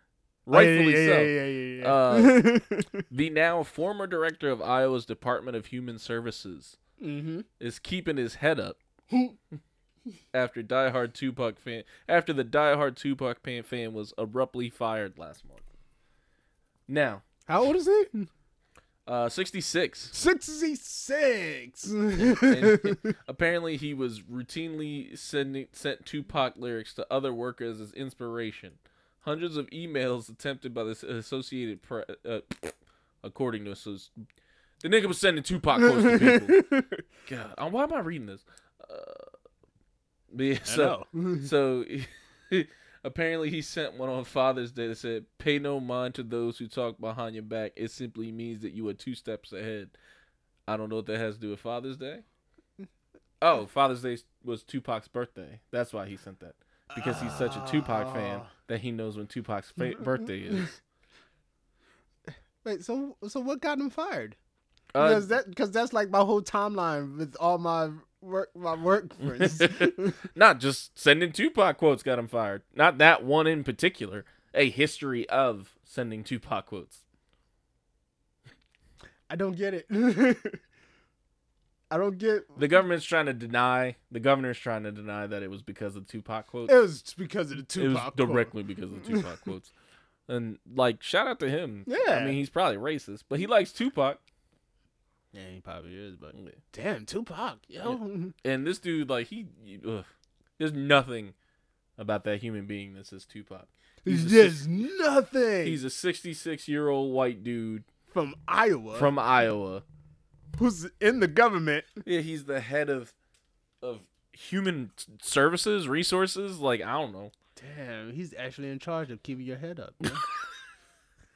Rightfully Oh, yeah, yeah, so. Uh, Yeah, yeah, yeah. yeah. The now former director of Iowa's Department of Human Services Mhm. is keeping his head up after Die Hard Tupac fan after the Die Hard Tupac fan fan was abruptly fired last month. Now, How old is he? uh, 66. Sixty-six. And apparently, he was routinely sending sent Tupac lyrics to other workers as inspiration. Hundreds of emails attempted by the S- Associated Press, uh, according to Associ- the nigga was sending Tupac quotes to people. God, uh, why am I reading this? Uh, but yeah, so, so apparently he sent one on Father's Day that said, "Pay no mind to those who talk behind your back. It simply means that you are two steps ahead." I don't know what that has to do with Father's Day. Oh, Father's Day was Tupac's birthday. That's why he sent that because he's such a Tupac fan Ah. that he knows when Tupac's fa- birthday is. Wait, so so what got him fired? Uh, Because that because that's like my whole timeline with all my work my work friends. Not just sending Tupac quotes got him fired. Not that one in particular. A history of sending Tupac quotes. I don't get it. I don't get. The government's trying to deny. The governor's trying to deny that it was because of Tupac quotes. It was because of It the was Tupac. quote. directly because of Tupac quotes. And like, shout out to him. I Yeah. mean, he's probably racist, but he likes Tupac. Yeah, he probably is, but damn Tupac, yo. And this dude, like, he, ugh, there's nothing about that human being that says Tupac. He's a just nothing. He's a 66 year old white dude from Iowa, from Iowa. who's in the government. Yeah, he's the head of of human s- services, resources. Like I don't know. Damn, he's actually in charge of keeping your head up.